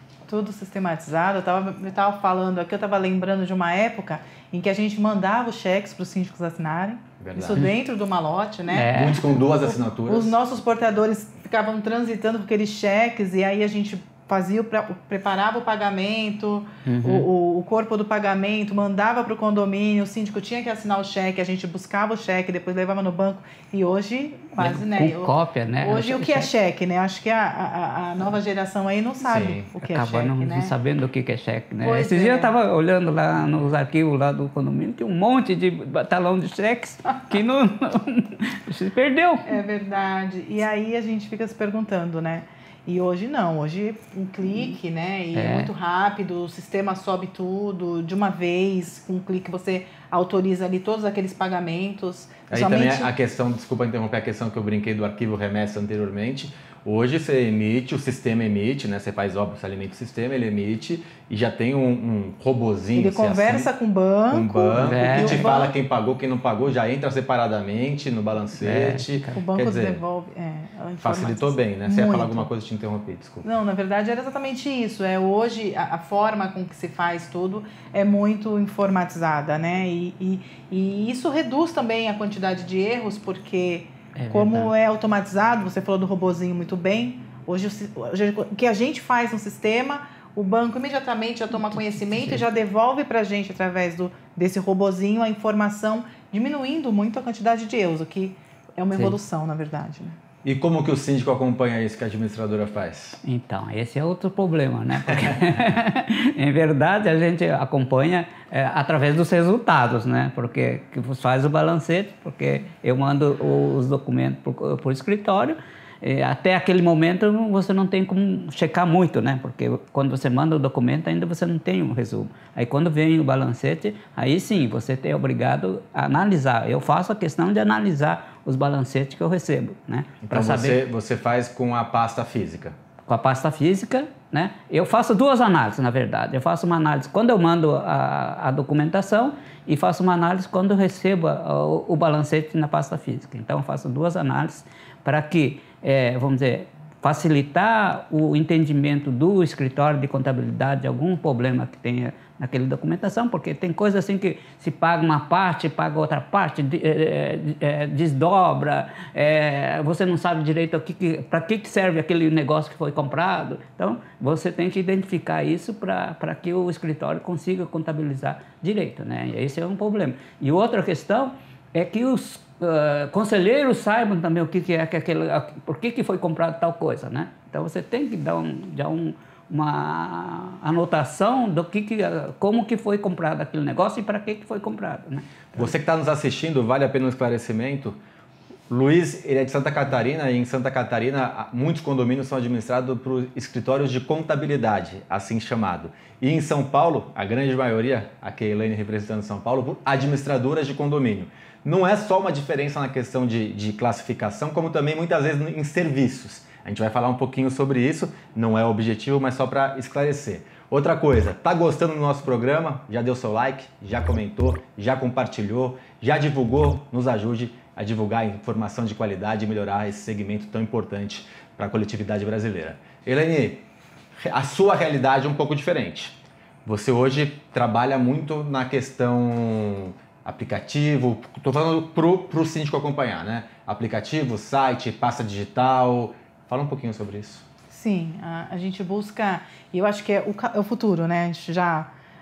Tudo sistematizado. Eu estava eu tava falando aqui, eu estava lembrando de uma época em que a gente mandava os cheques para os síndicos assinarem. Verdade. Isso dentro do malote, né? É. Muitos com duas assinaturas. Os nossos portadores ficavam transitando com aqueles cheques e aí a gente fazia o preparava o pagamento, o, o- o corpo do pagamento, mandava para o condomínio, o síndico tinha que assinar o cheque, a gente buscava o cheque, depois levava no banco e hoje quase, Com né? eu- cópia, né? Hoje o que é cheque, né? Acho que a, a, a nova geração aí não sabe Sim. o que é cheque, não, né? não sabendo o que é cheque, né? Pois Esses é. dias eu estava olhando lá nos arquivos lá do condomínio, tinha um monte de talão de cheques que não, se perdeu. É verdade. E aí a gente fica se perguntando, né? E hoje não, hoje um clique, né? E é. É. muito rápido, o sistema sobe tudo de uma vez, com um clique você autoriza ali todos aqueles pagamentos. Aí Somente- também a questão, desculpa interromper a questão que eu brinquei do arquivo remessa anteriormente. Hoje você emite, o sistema emite, né? Você faz óbvio, você alimenta o sistema, ele emite e já tem um, um robozinho. Ele você conversa assina- com o banco. com o banco, É. que te fala banco- quem pagou, quem não pagou, já entra separadamente no balancete. O banco dizer, devolve. É, facilitou bem, né? Você ia Muito. falar alguma coisa, te interrompi, desculpa. Não, na verdade era exatamente isso. É hoje a, a forma com que se faz tudo é muito informatizada, né? E, e, e isso reduz também a quantidade de erros, porque É como é automatizado, você falou do robozinho muito bem. Hoje o que a gente faz no sistema, o banco imediatamente já toma conhecimento e já devolve para a gente através do, desse robozinho a informação, diminuindo muito a quantidade de erros, o que é uma Sim. evolução, na verdade. Né? E como que o síndico acompanha isso que a administradora faz? Então, esse é outro problema, né? Porque, em verdade, a gente acompanha é, através dos resultados, né? Porque que faz o balancete, porque eu mando o- os documentos por, por escritório, até aquele momento você não tem como checar muito, né? Porque quando você manda o documento ainda você não tem um resumo. Aí quando vem o balancete, aí sim você é obrigado a analisar. Eu faço a questão de analisar os balancetes que eu recebo, né? Então Pra você, você faz com a pasta física. com a pasta física, né? Eu faço duas análises, na verdade. Eu faço uma análise quando eu mando a, a documentação e faço uma análise quando eu recebo a- o, o balancete na pasta física. Então, eu faço duas análises para que, eh, vamos dizer, facilitar o entendimento do escritório de contabilidade de algum problema que tenha naquela documentação, porque tem coisa assim que se paga uma parte, paga outra parte, eh, eh, eh, desdobra, eh, você não sabe direito para que, que serve aquele negócio que foi comprado. Então, você tem que identificar isso para que o escritório consiga contabilizar direito. Né? Esse é um problema. E outra questão é que os ah, conselheiros saibam também o que, que é que aquele, por que, que foi comprado tal coisa, né? Então você tem que dar, um, dar um, uma anotação do que, que ah, como que foi comprado aquele negócio e para que, que foi comprado, né? Você que está nos assistindo, vale a pena um esclarecimento. Luiz, ele é de Santa Catarina e em Santa Catarina muitos condomínios são administrados por escritórios de contabilidade, assim chamado. E em São Paulo, a grande maioria, a Keilane representando São Paulo, por administradoras de condomínio. Não é só uma diferença na questão de, de classificação, como também muitas vezes em serviços. A gente vai falar um pouquinho sobre isso, não é o objetivo, mas só para esclarecer. Outra coisa, tá gostando do nosso programa? Já deu seu like, já comentou, já compartilhou, já divulgou? Nos ajude a divulgar informação de qualidade e melhorar esse segmento tão importante para a coletividade brasileira. Elaine, a sua realidade é um pouco diferente. Você hoje trabalha muito na questão aplicativo, estou falando para o síndico acompanhar, né? Aplicativo, site, pasta digital. Fala um pouquinho sobre isso. Sim, a, a gente busca, e eu acho que é o, é o futuro, né? A gente já,